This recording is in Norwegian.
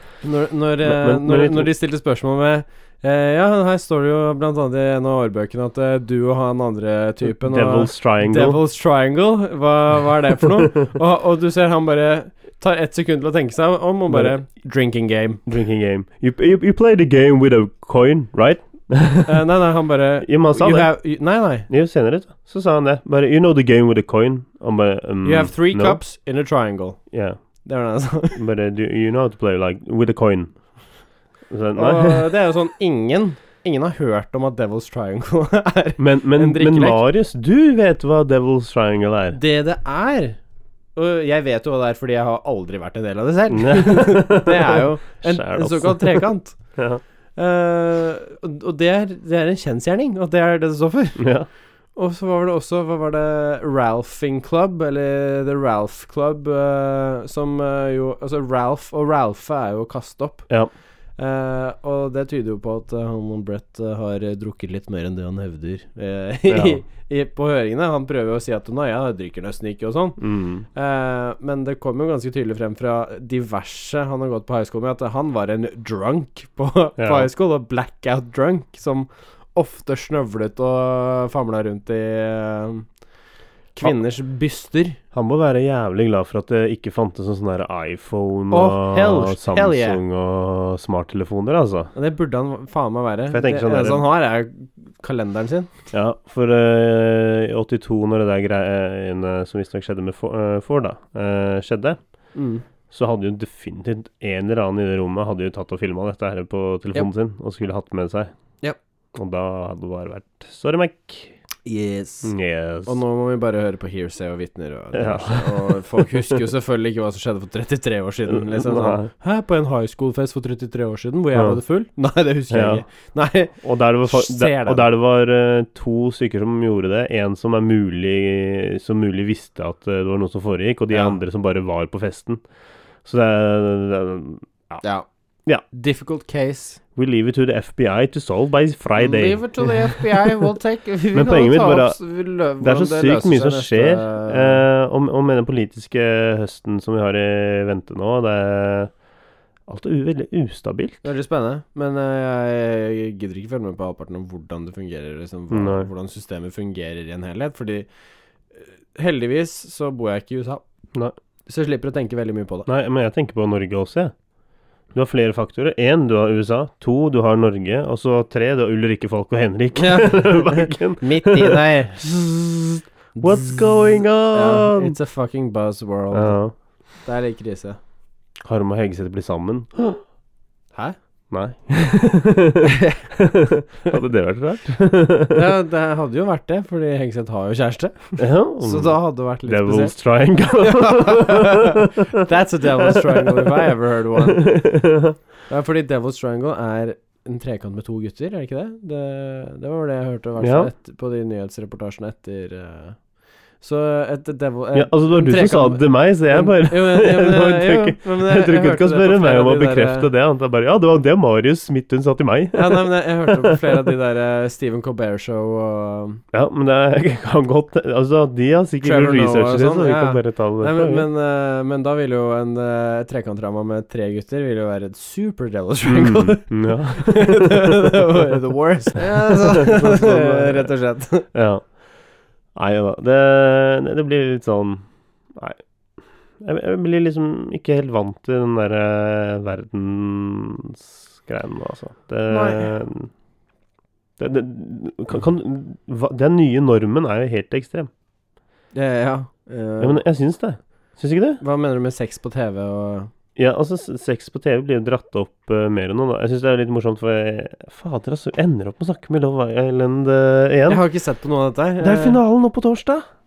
Når, når, eh, Men- men- når, men vi- når de stilte spørsmål med eh, Ja, her står det jo blant annet i en av årbøkene at eh, du og han andre typen og- Devil's Triangle. Devil's Triangle, hva, hva er det for noe? Og, og du ser han bare tar ett sekund til å tenke seg om og bare Drinking game. Drinking game. You, you, you played a game with a coin, right? Eh, nei, nei, han bare Jo, men han sa you det. have, you, Nei, nei. Jo, senere så sa han det. Bare You know the game with a coin? Han bare um, You have three no. cups in a triangle. Yeah. Det var det han sa. Bare do you know how to play like with a coin? Så, nei. Og det er jo sånn ingen Ingen har hørt om at Devil's Triangle er Men, men, en drikkelek. men Marius, du vet hva Devil's Triangle er? det det er. Og jeg vet jo hva det er, fordi jeg har aldri vært en del av det selv. Det det er jo en, Skjær, en altså. såkalt trekant. Ja. Eh, og og det, er, det er en kjensgjerning, og det er det det står for. ja. Og så var det også Hva var det Ralphing Club, eller The Ralph Club, eh, som eh, jo Altså, Ralph og Ralphe er jo å kaste opp. Ja. Eh, og det tyder jo på at eh, han og Brett eh, har eh, drukket litt mer enn det han hevder eh, i, i, på høringene. Han prøver jo å si at nei, jeg drikker nesten ikke og sånn. Mm. Eh, men det kom jo ganske tydelig frem fra diverse han har gått på high school med, at han var en drunk på, på Ja. high school, og blackout drunk, som ofte snøvlet og famla rundt i eh, kvinners byster. Han må være jævlig glad for at det ikke fantes en sånn der iPhone Å, hell- og Samsung hell yeah. og smarttelefoner, altså. Og det burde han faen meg være. For jeg Det tenker sånn der- eneste han har, er kalenderen sin. Ja, for eh, i 82, når det der greiene som visstnok skjedde med Fo- eh, Ford, da, eh, skjedde, Mm. så hadde jo definitivt en eller annen i det rommet hadde jo tatt og filma dette her på telefonen sin og skulle hatt med seg. Ja. Og da hadde det bare vært Sorry, Mac. Yes. Yes. Og nå må vi bare høre på hearsay og vitner. Og, Ja. og folk husker jo selvfølgelig ikke hva som skjedde for 33 år siden. Liksom, sånn. Nei. Hæ, på en high school-fest for 33 år siden, hvor jeg Ja. var full? Nei, det husker Ja. jeg ikke. Nei, Og der det var, fa- Ser der, den. og der det var eh, to stykker som gjorde det. En som er mulig Som mulig visste at eh, det var noe som foregikk, og de Ja. andre som bare var på festen. Så det er, det er ja. Ja. Difficult case. We leave it to the FBI to solve by Friday. Leave it to the FBI, we'll take Vi Men kan poenget mitt ta bare- opp s- vi lø- Det er så hvordan sykt løser seg mye som neste- skjer. eh, og, og med den politiske høsten som vi har i vente nå, det er Alt er u- veldig ustabilt. Veldig spennende, men eh, jeg gidder ikke følge med på halvparten om hvordan det fungerer, liksom, hva, Nei. hvordan systemet fungerer i en helhet, fordi eh, heldigvis så bor jeg ikke i USA, Nei. så jeg slipper å tenke veldig mye på det. Nei, men jeg tenker på Norge også, jeg. Du har flere faktorer. Én, du har USA. To, du har Norge. Og så tre, du har Ulrikke Falk og Henrik Ja. Bergen. Midt i der. What's going Ja, on? it's a fucking buzz world. Ja. Det er litt krise. Harm og Hegseth blir sammen? Hæ? Nei. Hadde det vært rart? Ja, det hadde jo vært det, fordi Hegseth har jo kjæreste. Ja. Så da hadde det vært litt Mm. Devil's Triangle. spesielt. That's a devil's triangle if I ever heard one. Ja, fordi devil's triangle er en trekant med to gutter, er det ikke det? Det, det var det jeg hørte i hvert Ja. fall et- på de nyhetsreportasjene etter eh, Så et devil eh, Ja, altså, det var en du som sa trekant- det til meg, så jeg bare Jo, men- jo, men- Jeg bare jo, tror ikke- men Jeg tror ikke du hørte det skal på spørre meg flere om å av de der- eh, bekrefte det. Annet er bare Ja, det var det Marius Midthun sa til meg. Ja, nei, men jeg, jeg hørte det på flere av de der eh, Stephen Colbert-show og Ja, men det kan godt Altså, de har sikkert Trevor gjort Noah og research i det, sånn, så vi ja, ja. kan bare ta det Nei, men, derfra. men, eh, men da vil jo en eh, trekantramme med tre gutter Vil jo være et super devil triangle. Mm, ja. det, det var the worst. Ja, så, rett og slett. Ja. Nei da. Det, det blir litt sånn Nei. Jeg, jeg blir liksom ikke helt vant til den derre verdensgreien, altså. Det, Nei. det, det kan, kan, hva, Den nye normen er jo helt ekstrem. Ja, ja. Eh, Ja, men jeg syns det. Syns ikke du? hva mener du med sex på TV og Ja, altså, s- sex på TV blir jo dratt opp eh, mer enn noe, da. Jeg syns det er litt morsomt, for jeg, fader, altså, jeg ender opp med å snakke med Love Island eh, Jeg igjen. har ikke sett på noe av dette. her. Det er Eh, finalen nå på torsdag!